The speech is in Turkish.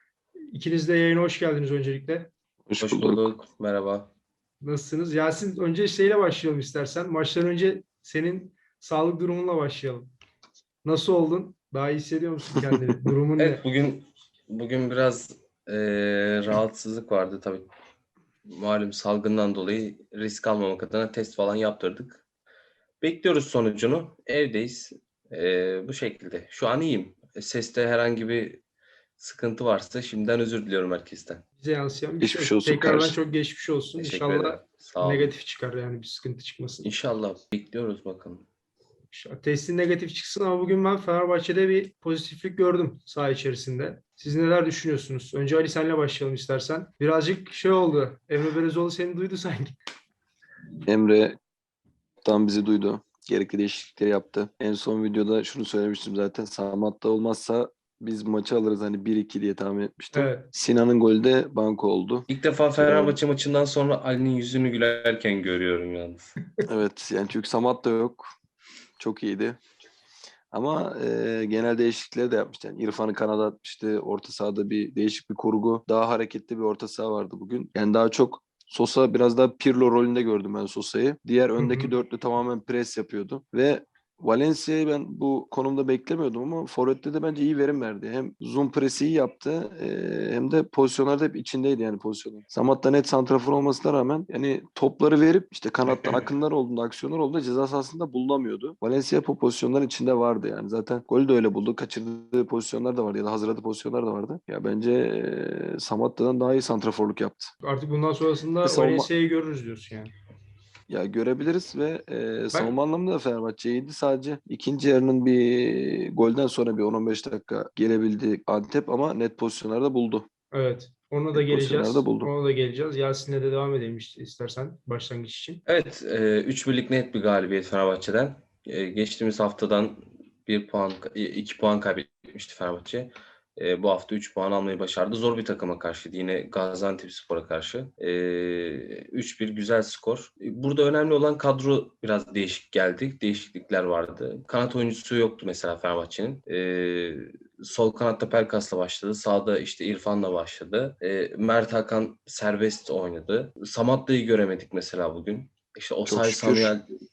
İkiniz de yayına hoş geldiniz öncelikle. Hoş, Hoş bulduk. bulduk. Merhaba. Nasılsınız? Yasin önce şeyle başlayalım istersen. Maçtan önce senin sağlık durumunla başlayalım. Nasıl oldun? Daha iyi hissediyor musun kendini? Durumun ne? Evet bugün bugün biraz eee, rahatsızlık vardı tabii. Malum salgından dolayı risk almamak adına test falan yaptırdık. Bekliyoruz sonucunu. Evdeyiz. Eee, bu şekilde. Şu an iyiyim. Seste herhangi bir sıkıntı varsa şimdiden özür diliyorum herkesten. Bize yansıyan bir Geçmiş şey. olsun Tekrardan kardeşim. çok geçmiş olsun. Teşekkür İnşallah ederim. Sağ olun. negatif çıkar yani bir sıkıntı çıkmasın. İnşallah bekliyoruz bakalım. Testin negatif çıksın ama bugün ben Fenerbahçe'de bir pozitiflik gördüm saha içerisinde. Siz neler düşünüyorsunuz? Önce Ali senle başlayalım istersen. Birazcık şey oldu. Emre Belözoğlu seni duydu sanki. Emre tam bizi duydu. Gerekli değişiklikleri yaptı. En son videoda şunu söylemiştim zaten. Samat'ta olmazsa biz maçı alırız hani 1-2 diye tahmin etmiştim. Evet. Sinan'ın golü de banko oldu. İlk defa Fenerbahçe maçından sonra Ali'nin yüzünü gülerken görüyorum yalnız. Evet yani çünkü Samat da yok. Çok iyiydi. Ama e, genel değişiklikleri de yapmıştı. Yani İrfan'ı kanada atmıştı. Orta sahada bir değişik bir kurgu. Daha hareketli bir orta saha vardı bugün. Yani daha çok Sosa biraz daha Pirlo rolünde gördüm ben Sosa'yı. Diğer öndeki hı. dörtlü tamamen pres yapıyordu. Ve Valencia'yı ben bu konumda beklemiyordum ama Forvet'te de bence iyi verim verdi. Hem zoom presi iyi yaptı e, hem de pozisyonlarda hep içindeydi yani pozisyonu. Samat da net santrafor olmasına rağmen yani topları verip işte kanattan akınlar olduğunda, aksiyonlar olduğunda ceza sahasında bulunamıyordu. Valencia o pozisyonların içinde vardı yani. Zaten golü de öyle buldu. Kaçırdığı pozisyonlar da vardı ya da hazırladığı pozisyonlar da vardı. Ya bence e, Samatta'dan daha iyi santraforluk yaptı. Artık bundan sonrasında Valencia'yı görürüz diyorsun yani. Ya görebiliriz ve e, savunma anlamında da Fenerbahçe iyiydi. Sadece ikinci yarının bir golden sonra bir 10-15 dakika gelebildi Antep ama net pozisyonlarda buldu. Evet. Ona da geleceğiz. buldum. Ona da geleceğiz. Yasin'le de devam edelim istersen başlangıç için. Evet, e, 3 birlik net bir galibiyet Fenerbahçe'den. E, geçtiğimiz haftadan 1 puan, 2 puan kaybetmişti Fenerbahçe. E, bu hafta 3 puan almayı başardı. Zor bir takıma karşıydı. Yine Gaziantepspor'a karşı. E, 3-1 güzel skor. E, Burada önemli olan kadro biraz değişik geldi. Değişiklikler vardı. Kanat oyuncusu yoktu mesela Fenerbahçe'nin. E, sol kanatta Pelkas'la başladı. Sağda işte İrfan'la başladı. E, Mert Hakan serbest oynadı. Samatta'yı göremedik mesela bugün. İşte Osay. Samuel